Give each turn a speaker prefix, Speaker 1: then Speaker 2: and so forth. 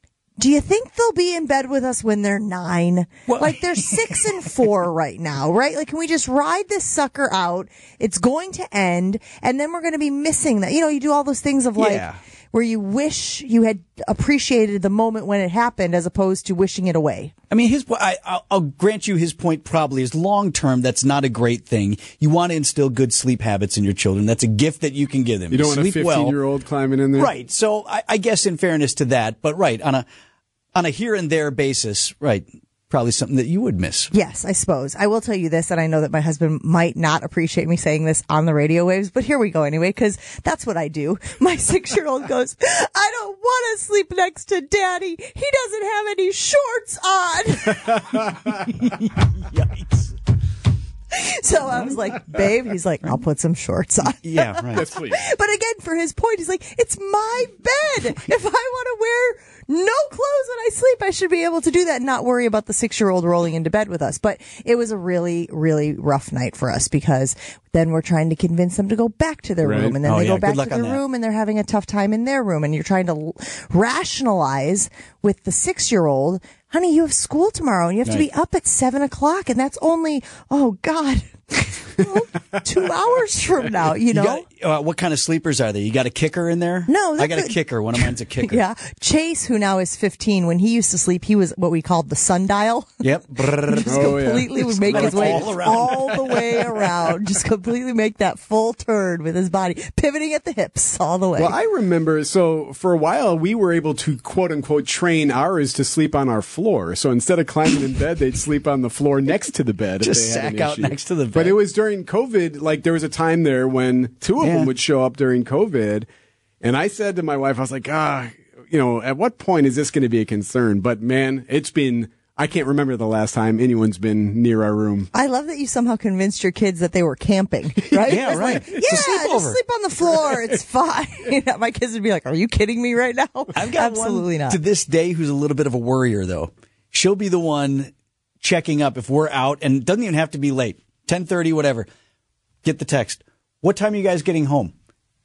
Speaker 1: Do you think they'll be in bed with us when they're nine? Like they're six and four right now, right? Like, can we just ride this sucker out? It's going to end, and then we're going to be missing that. You know, you do all those things of like
Speaker 2: Yeah.
Speaker 1: Where you wish you had appreciated the moment when it happened, as opposed to wishing it away.
Speaker 2: I mean, his. I, I'll, I'll grant you his point. Probably is long term. That's not a great thing. You want to instill good sleep habits in your children. That's a gift that you can give them.
Speaker 3: You don't want a
Speaker 2: sleep
Speaker 3: 15
Speaker 2: well.
Speaker 3: year old climbing in there.
Speaker 2: Right. So I, I guess in fairness to that, but right on a on a here and there basis, right? Probably something that you would miss.
Speaker 1: Yes, I suppose. I will tell you this, and I know that my husband might not appreciate me saying this on the radio waves, but here we go anyway, because that's what I do. My six year old goes, I don't want to sleep next to daddy. He doesn't have any shorts on.
Speaker 2: Yikes.
Speaker 1: so I was like, babe, he's like, I'll put some shorts on.
Speaker 2: Yeah. Right.
Speaker 3: Yes, please.
Speaker 1: But again, for his point, he's like, it's my bed. If I want to wear no clothes when I sleep, I should be able to do that and not worry about the six year old rolling into bed with us. But it was a really, really rough night for us because then we're trying to convince them to go back to their
Speaker 3: Right.
Speaker 1: room and then
Speaker 2: Oh,
Speaker 1: they
Speaker 2: yeah.
Speaker 1: go back to their room and they're having a tough time in their room and you're trying to l- rationalize with the six year old, honey, you have school tomorrow and you have to be up at seven o'clock and that's only, oh God, two hours from now, you know?
Speaker 2: You got, uh, what kind of sleepers are they? You got a kicker in there?
Speaker 1: No,
Speaker 2: I
Speaker 1: they're
Speaker 2: got a
Speaker 1: good.
Speaker 2: kicker. One of mine's a kicker.
Speaker 1: Yeah. Chase, who now is 15, when he used to sleep, he was what we called the sundial.
Speaker 2: Yep.
Speaker 1: Just
Speaker 3: Oh, yeah.
Speaker 1: completely would make his way
Speaker 2: all
Speaker 1: all, the way around. Just completely make that full turn with his body, pivoting at the hips all the way.
Speaker 3: Well, I remember, so for a while, we were able to quote unquote train ours to sleep on our floor. So instead of climbing in bed, they'd sleep on the floor next to the bed. if
Speaker 2: Just
Speaker 3: they had an
Speaker 2: sack out
Speaker 3: issue.
Speaker 2: next to the bed.
Speaker 3: But it was during COVID, like there was a time there when two of
Speaker 2: Yeah.
Speaker 3: them would show up during COVID. And I said to my wife, I was like, ah, you know, at what point is this going to be a concern? But man, it's been, I can't remember the last time anyone's been near our room.
Speaker 1: I love that you somehow convinced your kids that they were camping, right?
Speaker 2: Yeah, right.
Speaker 1: like, yeah,
Speaker 2: sleepover.
Speaker 1: just sleep on the floor. It's fine. You know, My kids would be like, "Are you kidding me right now?"
Speaker 2: I've got
Speaker 1: absolutely
Speaker 2: one
Speaker 1: not.
Speaker 2: to this day who's a little bit of a worrier though. She'll be the one checking up if we're out and doesn't even have to be late. 10:30 whatever. Get the text. What time are you guys getting home?